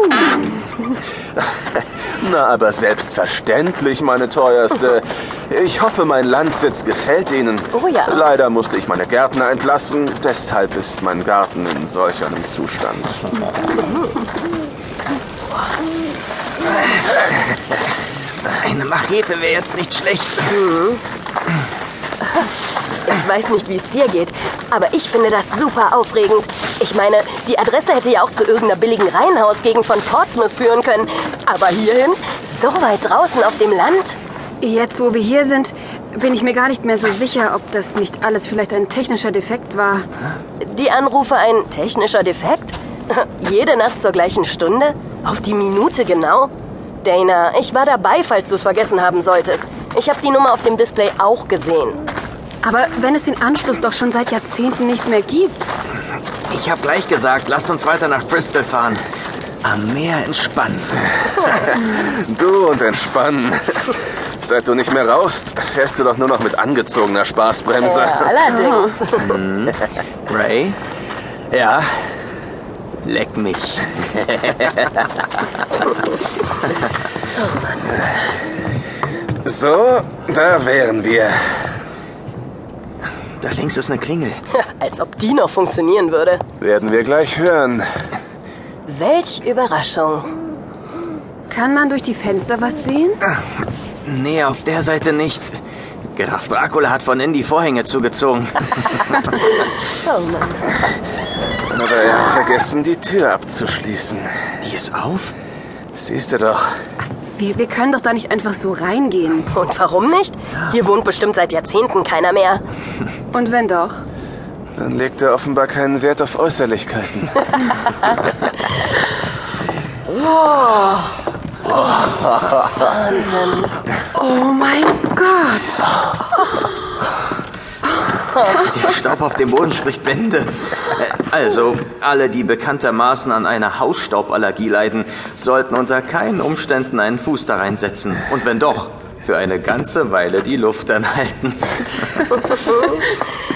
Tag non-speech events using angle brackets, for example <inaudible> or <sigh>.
Na, aber selbstverständlich, meine teuerste. Ich hoffe, mein Landsitz gefällt Ihnen. Oh ja. Leider musste ich meine Gärtner entlassen, deshalb ist mein Garten in solch einem Zustand. Eine Machete wäre jetzt nicht schlecht. Ich weiß nicht, wie es dir geht, aber ich finde das super aufregend. Ich meine, die Adresse hätte ja auch zu irgendeiner billigen Reihenhausgegend von Portsmouth führen können. Aber hierhin? So weit draußen auf dem Land? Jetzt, wo wir hier sind, bin ich mir gar nicht mehr so sicher, ob das nicht alles vielleicht ein technischer Defekt war. Die Anrufe ein technischer Defekt? <laughs> Jede Nacht zur gleichen Stunde? Auf die Minute genau? Dana, ich war dabei, falls du es vergessen haben solltest. Ich habe die Nummer auf dem Display auch gesehen. Aber wenn es den Anschluss doch schon seit Jahrzehnten nicht mehr gibt. Ich habe gleich gesagt, lasst uns weiter nach Bristol fahren. Am Meer entspannen. Du und entspannen. Seit du nicht mehr rauchst, fährst du doch nur noch mit angezogener Spaßbremse. Ja, allerdings. <laughs> Ray, Ja, leck mich. so, da wären wir. Da links ist eine Klingel. Als ob die noch funktionieren würde. Werden wir gleich hören. Welch Überraschung. Kann man durch die Fenster was sehen? Nee, auf der Seite nicht. Graf Dracula hat von innen die Vorhänge zugezogen. Oh Mann. Aber er hat vergessen, die Tür abzuschließen. Die ist auf? Siehst du doch. Wir, wir können doch da nicht einfach so reingehen. Und warum nicht? Hier wohnt bestimmt seit Jahrzehnten keiner mehr. Und wenn doch? Dann legt er offenbar keinen Wert auf Äußerlichkeiten. Oh mein Gott! Der Staub auf dem Boden spricht Bände. Äh, Also, alle, die bekanntermaßen an einer Hausstauballergie leiden, sollten unter keinen Umständen einen Fuß da reinsetzen. Und wenn doch, für eine ganze Weile die Luft anhalten.